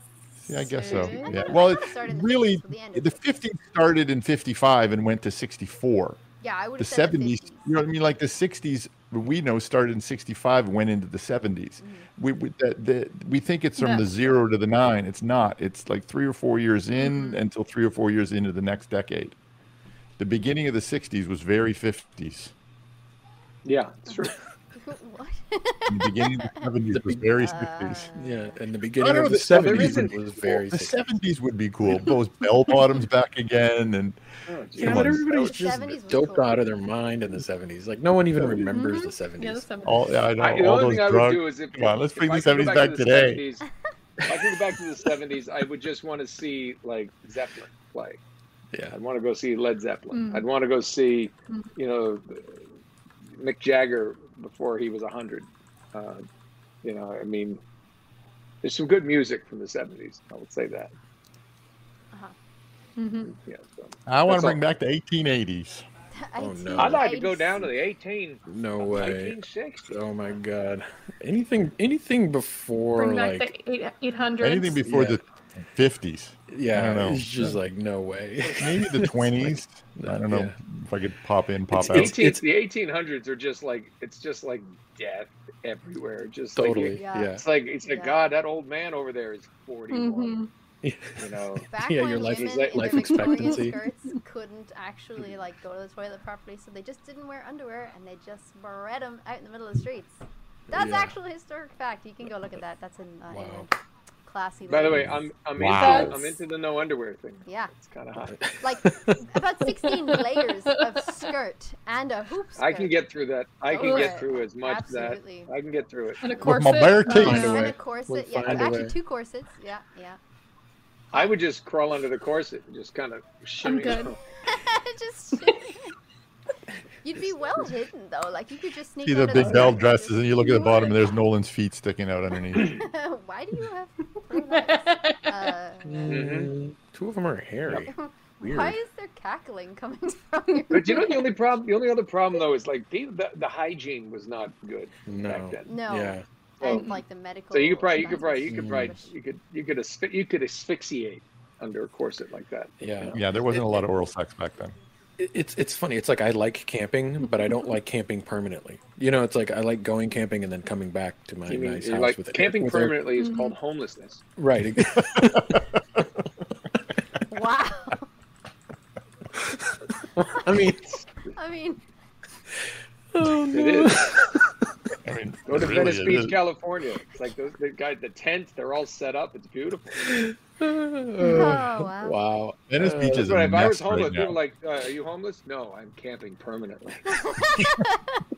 Yeah, I guess so. I Yeah. thought it- Well, I it thought it started in the really, 50s till the end the, of the 50s started in 55 and went to 64. Yeah, I would The have said 70s, The 50s. you know what I mean? Like the 60s, we know started in 65 and went into the 70s. Mm-hmm. We we, that the, we think it's from Yeah. the zero to the nine. It's not. It's like three or four years in Mm-hmm. until three or four years into the next decade. The beginning of the 60s was very 50s. Yeah, it's true. what? And the beginning of the 70s was very Uh, 60s. Yeah, in the beginning know, of the the- well, there seventies isn't- was very. the 60s. 70s would be cool. Those bell bottoms back again and Oh, geez. Yeah, Come but on. everybody's just 70s was doped cool. out of their mind in the seventies. Like no one even remembers the Yeah, the seventies. seven. all, yeah, I know, I, the all those only thing I would drugs. do is if Come on, let's if bring I the could go 70s back to the today. 70s, if I could go back to the seventies, I would just want to see like Zeppelin play. Yeah, I'd want to go see Led Zeppelin. Mm. I'd want to go see, you know, Mick Jagger before he was 100. Uh, you know, I mean, there's some good music from the 70s. I would say that. Mm-hmm. Yeah, so. I want That's to bring all. back the 1880s. Oh, no. I'd like to go down to the 18, no way. 1960. Oh my god. Anything, anything before Bring back like the eight hundred. Anything before Yeah. the 50s. yeah, I don't know. it's just like no way. Maybe the 20s. I don't know yeah. if I could pop in, pop It's- out. it's- 18, the 1800s are just like it's just like death everywhere. Just like- totally. Yeah. Yeah. it's like it's like Yeah. God. That old man over there is 41. Mhm. Mm-hmm. You know, Back Yeah, when your life- women life in their Victorian expectancy. skirts couldn't actually like go to the toilet properly, so they just didn't wear underwear and they just spread them out in the middle of the streets. That's Yeah. actual historic fact. You can go look at that. That's in, uh, Wow. England. classy. by the way, lady. I'm I'm Wow. into I'm into the no underwear thing. yeah, It's kind of hot. like about 16 layers of skirt and a hoop skirt. I can get through that. I can Over get it. through as much Absolutely. that I can get through it. And a With corset. my bare Oh, teeth. yeah. Underwear. and a We'll corset. yeah, find a actually way. two corsets. Yeah, yeah. I would just crawl under the corset and just kind of shimmy. good. around. just you'd be well hidden though. Like you could just sneak. See the under the big belt skirt. dresses, and you look at the bottom, and there's Nolan's feet sticking out underneath. Why do you have? blue lights? Uh, Mm, Two of them are hairy. Weird. why is there cackling coming from your? But you know the only problem. The only other problem though is like the the, the hygiene was not good No. back then. No. Yeah. And like the medical. So you could probably you could probably you could Mm. probably you could you could asf- you could asphyxiate under a corset like that. Yeah. Yeah, there wasn't a lot of oral sex back then. It- It's it's funny. It's like I like camping, but I don't like camping permanently. You know, it's like I like going camping and then coming back to my You mean nice you're house like with camping with air- permanently is called homelessness. Right. Hmm. Wow. I mean, I mean, oh, It no. is. I mean, Go to really, Venice it Beach, is. California. It's like those the guy the tents. They're all set up. It's beautiful. oh Uh, wow. wow. Venice Uh, Beach is But a if I was mess homeless, right people now. were like, uh, "Are you homeless?" No, I'm camping permanently.